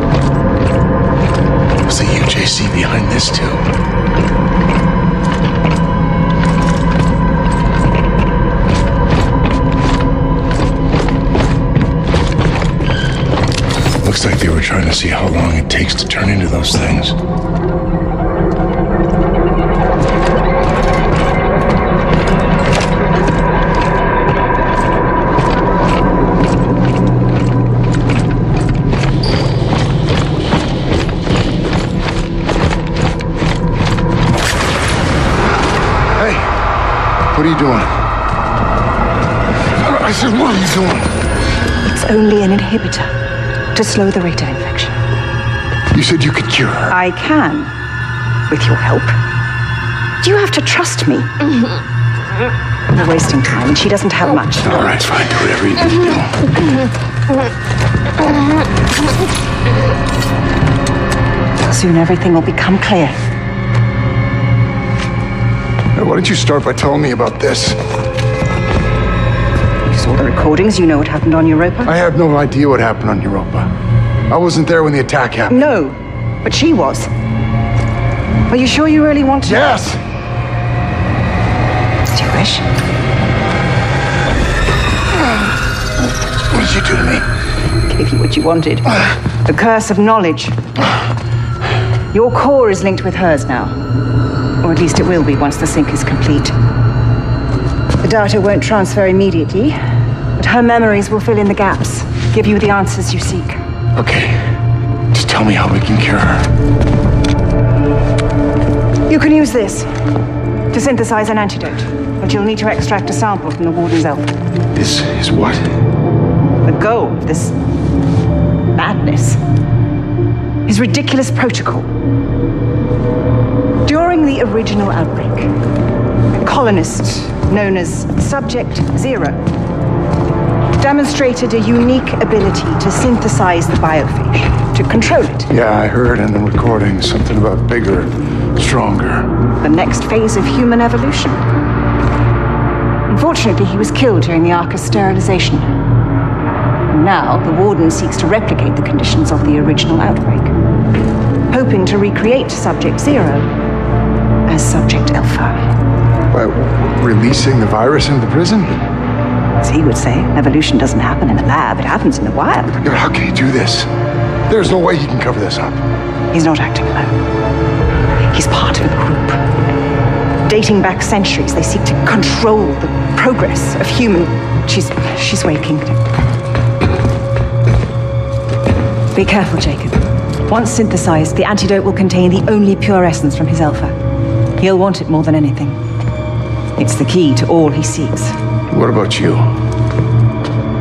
what are you doing? I said, what are you doing? It's only an inhibitor to slow the rate of infection. You said you could cure her. I can, with your help. Do you have to trust me? We're wasting time, and she doesn't have much. All right, fine. Do whatever you need to do. Soon everything will become clear. Why don't you start by telling me about this? You saw the recordings, you know what happened on Europa. I have no idea what happened on Europa. I wasn't there when the attack happened. No, but she was. Are you sure you really want to? Yes! As you wish. What did you do to me? Gave you what you wanted. The curse of knowledge. Your core is linked with hers now. Or at least it will be once the sync is complete. The data won't transfer immediately, but her memories will fill in the gaps, give you the answers you seek. Okay. Just tell me how we can cure her. You can use this to synthesize an antidote, but you'll need to extract a sample from the warden's elf. This is what? The goal of this madness is the Callisto Protocol. During the original outbreak, a colonist known as Subject Zero demonstrated a unique ability to synthesize the biophage, to control it. Yeah, I heard in the recording something about bigger, stronger. the next phase of human evolution. Unfortunately, he was killed during the Arca sterilization. Now, the Warden seeks to replicate the conditions of the original outbreak, hoping to recreate Subject Zero as Subject Alpha. By releasing the virus into the prison? As he would say, evolution doesn't happen in the lab, it happens in the wild. Yeah, How can he do this? There's no way he can cover this up. He's not acting alone. He's part of a group. Dating back centuries, they seek to control the progress of human. She's. she's waking. Be careful, Jacob. Once synthesized, the antidote will contain the only pure essence from his alpha. He'll want it more than anything. It's the key to all he seeks. What about you?